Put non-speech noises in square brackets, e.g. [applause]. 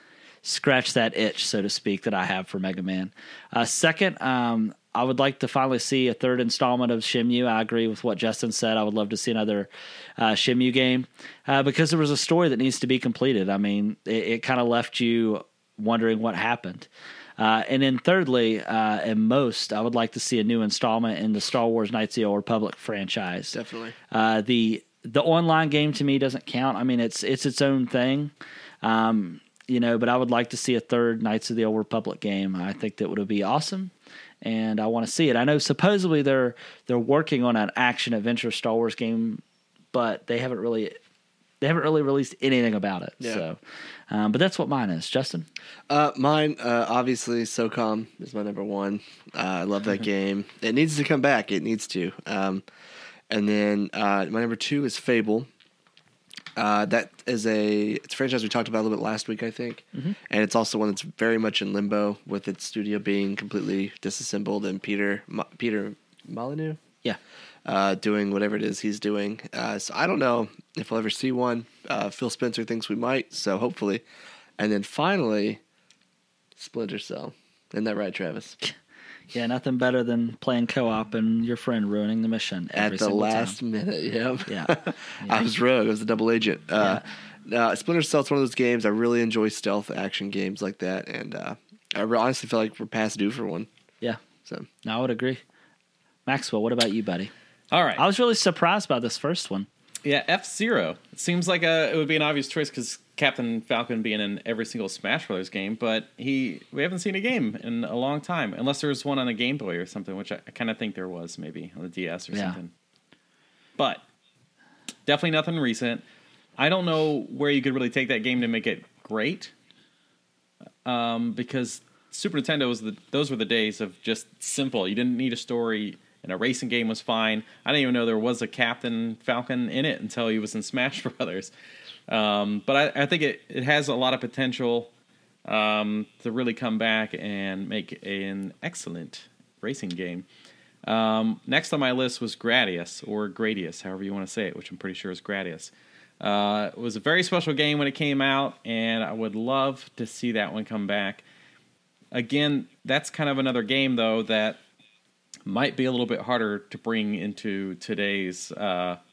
scratch that itch, so to speak, that I have for Mega Man. Uh, second, um, I would like to finally see a third installment of Shimu. I agree with what Justin said. I would love to see another uh, Shimu game uh, because there was a story that needs to be completed. I mean, it, it kind of left you wondering what happened. Uh, and then, thirdly, uh, and most, I would like to see a new installment in the Star Wars Knights of the Old Republic franchise. Definitely. Uh, the the online game to me doesn't count. I mean, it's it's its own thing, um, you know. But I would like to see a third Knights of the Old Republic game. I think that would be awesome, and I want to see it. I know supposedly they're they're working on an action adventure Star Wars game, but they haven't really they haven't really released anything about it. Yeah. So, um, but that's what mine is, Justin. Uh, mine, uh, obviously, SOCOM is my number one. Uh, I love that game. It needs to come back. It needs to. Um, and then uh, my number two is Fable. Uh, that is a it's a franchise we talked about a little bit last week, I think, and it's also one that's very much in limbo with its studio being completely disassembled and Peter Mo- Peter Molyneux Yeah, uh, doing whatever it is he's doing. Uh, so I don't know if we'll ever see one. Uh, Phil Spencer thinks we might, so hopefully. And then finally, Splinter Cell. Isn't that right, Travis? yeah. Nothing better than playing co op and your friend ruining the mission every At the single last time. minute, [laughs] yep. Yeah. I was rogue. I was a double agent. Uh, uh, Splinter Cell's one of those games I really enjoy stealth action games like that, and uh, I re- honestly feel like we're past due for one. Yeah. So No, I would agree. Maxwell, what about you, buddy? All right. I was really surprised by this first one. Yeah, F Zero. It seems like a it would be an obvious choice because Captain Falcon being in every single Smash Brothers game, but he we haven't seen a game in a long time, unless there was one on a Game Boy or something, which I, I kind of think there was maybe on the DS or Yeah. something. But definitely nothing recent. I don't know where you could really take that game to make it great, um, because Super Nintendo was the those were the days of just simple. You didn't need a story, and a racing game was fine. I didn't even know there was a Captain Falcon in it until he was in [laughs] Smash Brothers. Um, but I, I think it, it has a lot of potential um, to really come back and make an excellent racing game. Um, next on my list was Gradius or Gradius, however you want to say it, which I'm pretty sure is Gradius. Uh, it was a very special game when it came out, and I would love to see that one come back. Again, that's kind of another game though that might be a little bit harder to bring into today's uh,